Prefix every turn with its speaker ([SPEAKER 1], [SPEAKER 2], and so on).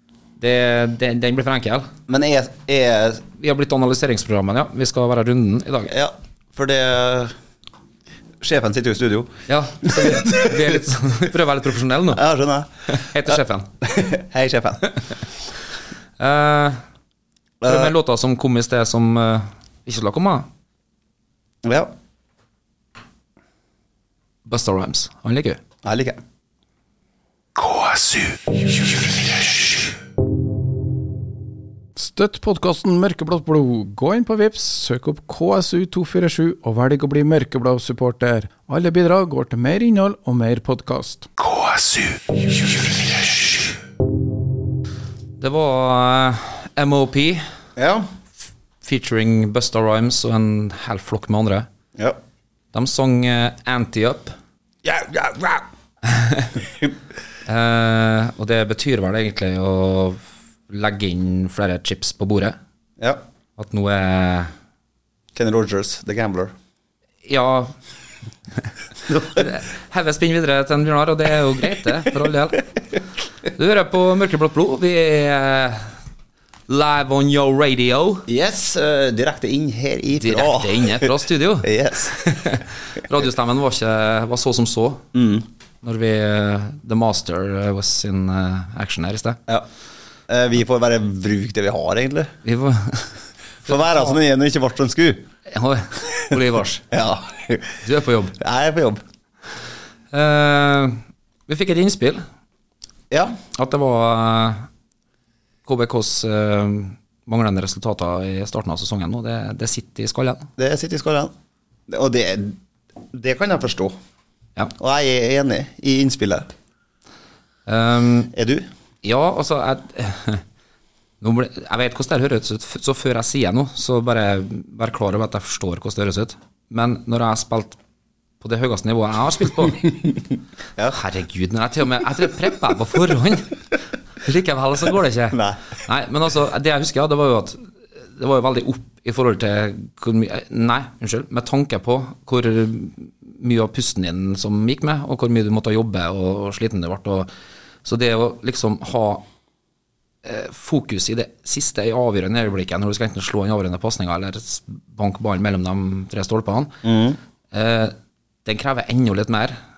[SPEAKER 1] Det, det, den blir for enkel.
[SPEAKER 2] Men er, er
[SPEAKER 1] Vi har blitt analyseringsprogrammet, ja. Vi skal være runden i dag.
[SPEAKER 2] Ja, for det Sjefen sitter jo i studio.
[SPEAKER 1] Ja, så vi, vi er litt, sånn- vi prøver å være litt profesjonelle nå.
[SPEAKER 2] Ja, skjønner jeg. Eh,
[SPEAKER 1] Heter sjefen.
[SPEAKER 2] Hei, sjefen.
[SPEAKER 1] Uh, den låta som kom i sted, som eh, ikke skulle ha kommet,
[SPEAKER 2] Ja,
[SPEAKER 1] Busta Rhymes. Han liker vi.
[SPEAKER 2] jeg liker det.
[SPEAKER 3] Støtt podkasten Mørkeblått blod. Gå inn på Vips, søk opp KSU247 og velg å bli mørkeblå supporter. Alle bidrag går til mer innhold og mer podkast.
[SPEAKER 1] Det var eh, MOP
[SPEAKER 2] Ja.
[SPEAKER 1] featuring Busta Rhymes og en hel flokk med andre.
[SPEAKER 2] Ja.
[SPEAKER 1] De sang eh, Anti-Up.
[SPEAKER 2] Ja, ja, ja.
[SPEAKER 1] Eh, og det betyr vel egentlig å legge inn flere chips på bordet.
[SPEAKER 2] ja.
[SPEAKER 1] At nå er
[SPEAKER 2] Kenny Rogers, The Gambler.
[SPEAKER 1] Ja. Heve spinn videre til en Bjørnar, og det er jo greit, det, for all del. Du hører på Mørkeblått blod. Vi er eh, live on your radio.
[SPEAKER 2] Yes, eh, direkte inn her i
[SPEAKER 1] Direkte inne fra studio.
[SPEAKER 2] Yes.
[SPEAKER 1] Radiostemmen var, ikke, var så som så når vi eh, The Master was in eh, action her i sted.
[SPEAKER 2] Ja. Eh, Vi får bare bruke det vi har, egentlig.
[SPEAKER 1] Vi var
[SPEAKER 2] For være som den ene ikke ble som den skulle.
[SPEAKER 1] Ole Ivars,
[SPEAKER 2] Ja.
[SPEAKER 1] du er på jobb.
[SPEAKER 2] Jeg er på jobb.
[SPEAKER 1] Eh, vi fikk et innspill
[SPEAKER 2] Ja.
[SPEAKER 1] at det var eh, KBKs eh, manglende resultater i starten av sesongen nå. Det, det sitter i skallen.
[SPEAKER 2] Det sitter i skallen. Og det, det kan jeg forstå.
[SPEAKER 1] Ja.
[SPEAKER 2] Og jeg er enig i innspillet.
[SPEAKER 1] Eh,
[SPEAKER 2] Er du?
[SPEAKER 1] ja, altså jeg, nå ble, jeg vet hvordan det høres ut, så før jeg sier noe, så bare vær klar over at jeg forstår hvordan det høres ut. Men når jeg har spilt på det høyeste nivået jeg har spilt på
[SPEAKER 2] Ja.
[SPEAKER 1] Herregud, når jeg til og med Jeg tror jeg preppa på forhånd. Likevel så går det ikke.
[SPEAKER 2] Nei.
[SPEAKER 1] Nei, men altså, det jeg husker, ja, det var jo at det var jo veldig opp i forhold til hvor mye Nei, unnskyld. Med tanke på hvor mye av pusten din som gikk med, og hvor mye du måtte jobbe, og, og sliten du ble. Og, så det å liksom ha eh, fokus i det siste i avgjørende øyeblikket, når du skal enten slå en avgjørende pasning eller s- banke ballen mellom de tre stolpene, eh, den krever enda litt mer.